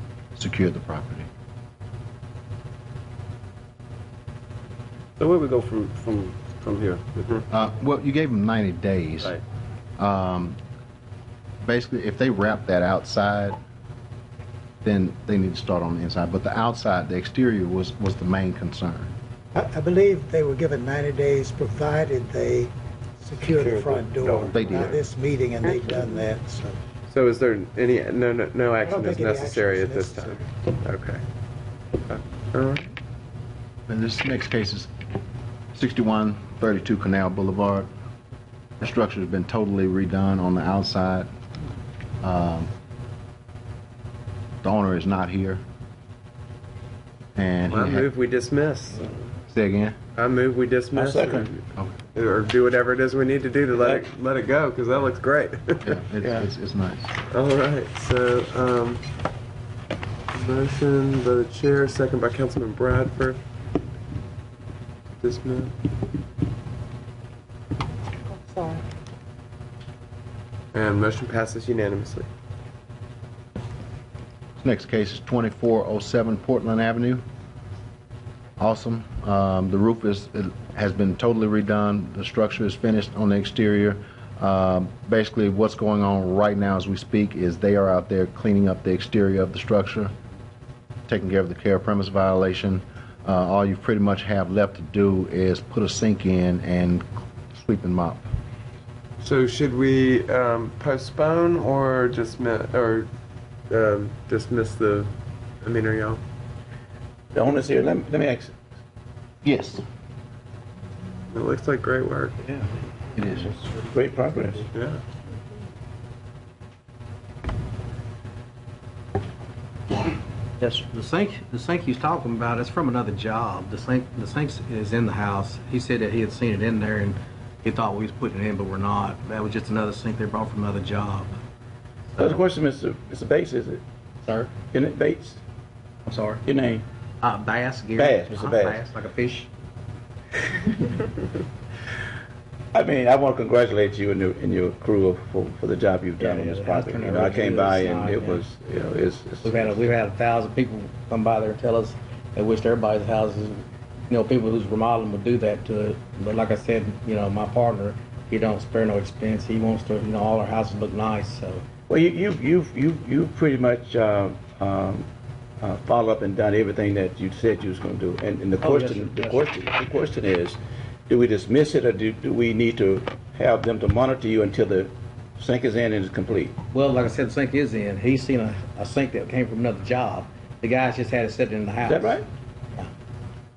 secured the property. So where we go from, from, from here? Mhm. Uh, well, you gave them 90 days. Right. Um, basically, if they wrap that outside, then they need to start on the inside. But the outside, the exterior was, was the main concern. I I believe they were given 90 days, provided they secure Secure the the front door. door. They did. By this meeting, and they've done that, so. So is there any, no, no, no I action is don't think any action necessary is at this time? Okay. Okay. All right. And this next case is 6132 Canal Boulevard. The structure's been totally redone on the outside. Um, The owner is not here. And I he ha- move we dismiss. Say again? I move we dismiss. I second. Or or do whatever it is we need to do to let it, let it go, because that looks great. Yeah, it's, Yeah. it's, it's nice. All right, so, um, motion by the chair, second by Councilman Bradford. Dismiss. Sorry. And motion passes unanimously. This next case is 2407 Portland Avenue. Awesome. Um, the roof is, it has been totally redone. The structure is finished on the exterior. Um, basically, what's going on right now as we speak is they are out there cleaning up the exterior of the structure, taking care of the care premise violation. Uh, all you pretty much have left to do is put a sink in and sweep and mop. So should we, um, postpone or dismiss, or, um, dismiss the, I mean, are y'all? The owner's here, let me, let me ask. Yes, It looks like great work, Yeah. it is. Great progress. yeah. Yes. The sink, the sink he's talking about is from another job. The sink, the sink is in the house. He said that he had seen it in there and he thought we was putting it in, but we're not. That was just another sink they brought from another job. So the question, Mr. Mr. Bates, is it, Sir? isn't it Bates? I'm sorry. Your name? Uh, bass, Gary. Bass, Mr. Uh, Bass. Like a fish. I mean, I want to congratulate you and your, and your crew for, for the job you've done Yeah, on this yeah, project. that's You know, I came by and it Yeah. was, you know, it's, We've had, a- it's, we've had a thousand people come by there and tell us they wished everybody's houses, you know, people who's remodeling would do that to it. But like I said, you know, my partner, he don't spare no expense. He wants to, you know, all our houses look nice, so. well, you, you, you've, you, you've pretty much, um, um, uh, followed up and done everything that you said you was going to do. And, and the Oh, yes, question, sir. the Yes, question, the question is, do we dismiss it or do, do we need to have them to monitor you until the sink is in and it's complete? Well, like I said, the sink is in. He's seen a, a sink that came from another job. The guy's just had it set in the house. Is that right?